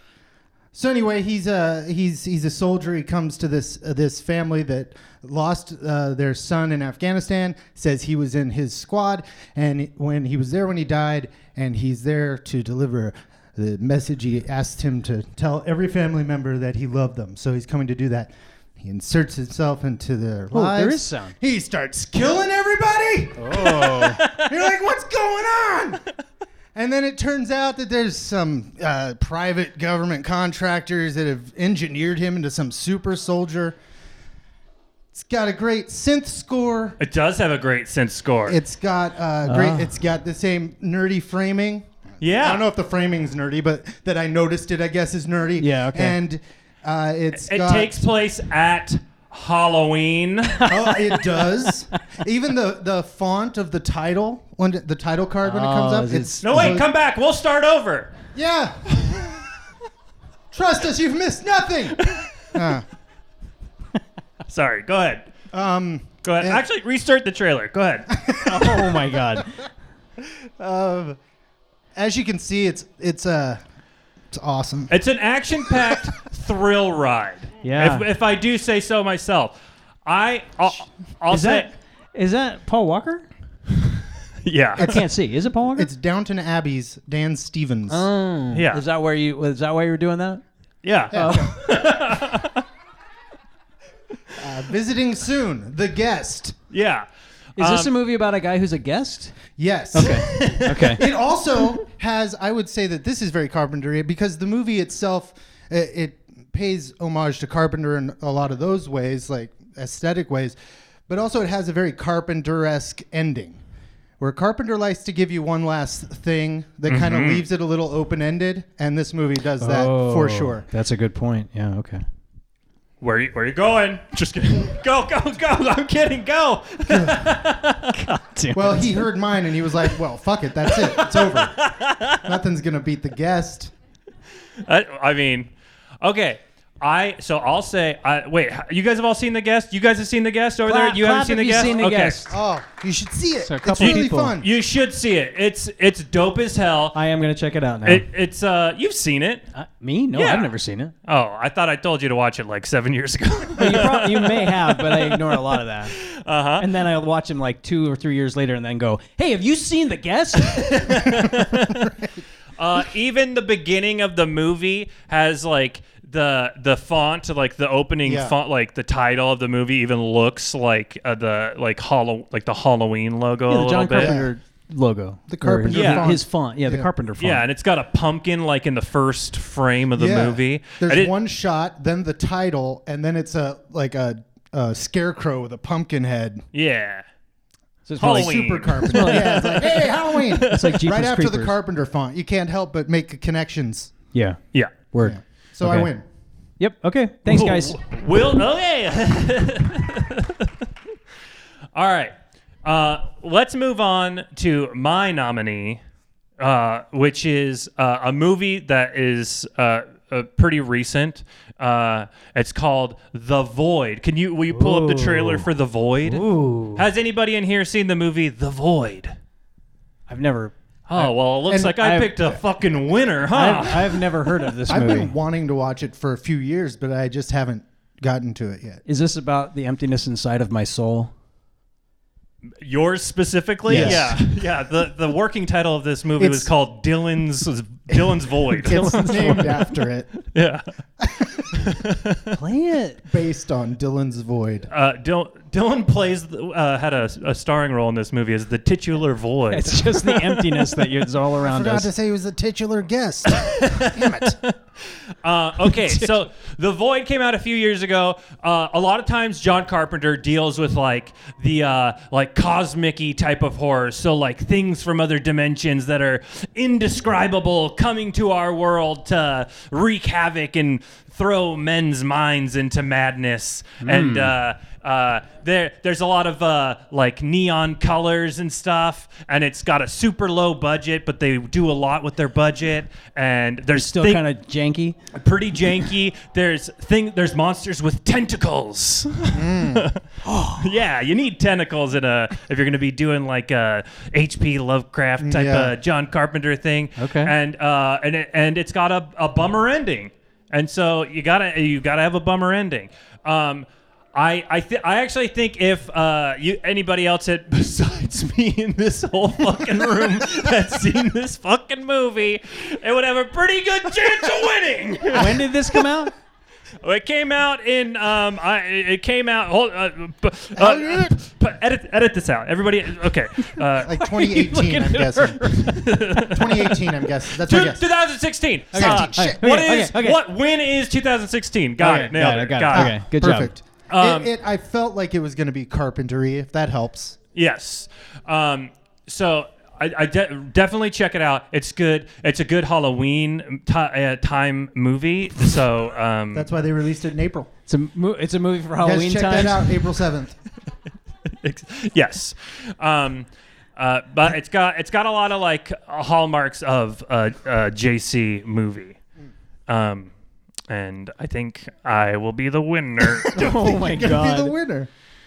So anyway, he's a he's he's a soldier. He comes to this uh, this family that lost uh, their son in Afghanistan. Says he was in his squad, and when he was there when he died, and he's there to deliver the message. He asked him to tell every family member that he loved them. So he's coming to do that. He inserts himself into their Oh, lives. there is sound. Oh. He starts killing everybody. You're like, what's going on? And then it turns out that there's some uh, private government contractors that have engineered him into some super soldier. It's got a great synth score. It does have a great synth score. It's got uh, Ah. great. It's got the same nerdy framing. yeah. I don't know if the framing's nerdy, but that I noticed it, I guess, is nerdy. Yeah, okay. And uh, it's it got- takes place at Halloween. oh, it does. Even the the font of the title when the title card when it comes Oh, up, is it- it's no, wait, come back. We'll start over. Yeah. Trust us, you've missed nothing. Sorry. Go ahead. Um, Go ahead. And- Actually, restart the trailer. Go ahead. oh my god. um, as you can see, it's it's uh, it's awesome. It's an action-packed thrill ride. Yeah. If, if I do say so myself, I I'll, I'll Is say that is that Paul Walker? yeah I can't see. Is it Paul Walker? It's Downton Abbey's Dan Stevens. Oh. Yeah. Is that where you is that why you were doing that? yeah. Uh, visiting soon, the guest. Yeah. Is this a Um, movie about a guy who's a guest? Yes. Okay. okay. it also has i would say that this is very carpenter because the movie itself i- it, pays homage to carpenter in a lot of those ways like aesthetic ways but also it has a very carpenter-esque ending where carpenter likes to give you one last thing that kind Mm-hmm. of leaves it a little open-ended and this movie does that for Oh. sure That's a good point. Yeah, okay. Where you, where you going? Just kidding. go, go, go. I'm kidding. Go. well he heard mine and he was like well fuck it that's it it's over nothing's gonna beat the guest I, I mean, okay. I so I'll say. I, wait, you guys have all seen the guest. You guys have seen the guest over there. Clap- You haven't clap seen if the you've guest. seen The okay. Guest. oh you should see it So a it's couple really people- fun You should see it. It's it's dope as hell. I am gonna check it out now. It, it's uh, you've seen it. Uh, me? No, Yeah. I've never seen it. Oh, I thought I told you to watch it like seven years ago. you, prob- you may have, but I ignore a lot of that. uh huh. And then I'll watch him like two or three years later, and then go, "Hey, have you seen the guest?" Uh, even the beginning of the movie has like the the font, like the opening Yeah. font, like the title of the movie even looks like uh, the like hollow like the Halloween logo a the little John bit. Carpenter logo, The Or Carpenter his- font. his font. Yeah, the Yeah. Carpenter font. Yeah, and it's got a pumpkin like in the first frame of the Yeah. movie. There's I didn't- one shot, then the title, and then it's a like a, a scarecrow with a pumpkin head. Yeah. so it's more like- Halloween. Super carpenter. yeah, it's like, hey, Halloween. It's like Jeepers right after the Creepers. carpenter font. You can't help but make connections. Yeah, Yeah. word. So I Okay. win. Yep. Okay. Thanks, guys. Will okay. All right. Uh, let's move on to my nominee, uh, which is uh, a movie that is uh, uh, pretty recent. Uh, it's called The Void. Can you will you pull up the trailer for The Void? Ooh. Has anybody in here seen the movie The Void? I've never. Oh well, it looks and like I I've- picked a fucking winner, huh? I've, I've never heard of this I've movie. been wanting to watch it for a few years, but I just haven't gotten to it yet. Is this about the emptiness inside of my soul? Yours specifically? Yes. Yeah, yeah. The the working title of this movie was It's- called Dylan's Dylan's Void. It's named after it, yeah. Play it. based on Dylan's Void. Uh, Dylan, Dylan plays the- uh, had a, a starring role in this movie as the titular void. It's just the emptiness that is all I around forgot us. to say he was a titular guest. Damn it. Uh, okay, so The Void came out a few years ago. Uh, a lot of times, John Carpenter deals with like the uh, like cosmic-y type of horror, so like things from other dimensions that are indescribable coming to our world to wreak havoc and throw men's minds into madness. And uh, uh, there there's a lot of uh, like neon colors and stuff, and it's got a super low budget, but they do a lot with their budget. And there's Still thing- kind of janky. pretty janky. There's thing. There's monsters with tentacles. yeah, you need tentacles in a if you're gonna be doing like a H.P. Lovecraft type Yeah. of John Carpenter thing. Okay. and uh, and it, and it's got a, a bummer ending, and so you gotta you gotta have a bummer ending. Um, I I, th- I actually think if uh, you anybody else had besides me in this whole fucking room that's seen this fucking movie, it would have a pretty good chance of winning. When did this come out? Well, It came out in um, I it came out. Hold, uh, p- uh, p- edit edit this out, everybody. Okay, uh, Like 2018, I'm guessing. 2018, I'm guessing. That's my Two- guess. 2016. Uh, shit. what Okay, is- okay, okay. what? When is 2016? Got Okay, it. Nailed got it. it, got it, got it. okay. good job. Ah, Perfect. Um, it, it, I felt like it was going to be carpentry, if that helps. Yes. Um, so I, I de- definitely check it out. It's good. It's a good Halloween ti uh, time movie. So um, That's why they released it in April. It's a mo- it's a movie for Guys, Halloween check time. that out, April 7th. Ex- yes. Um, uh, but it's got it's got a lot of like hallmarks of a uh, uh, JC movie, um, and I think I will be the winner. Oh my Gonna be the god. winner.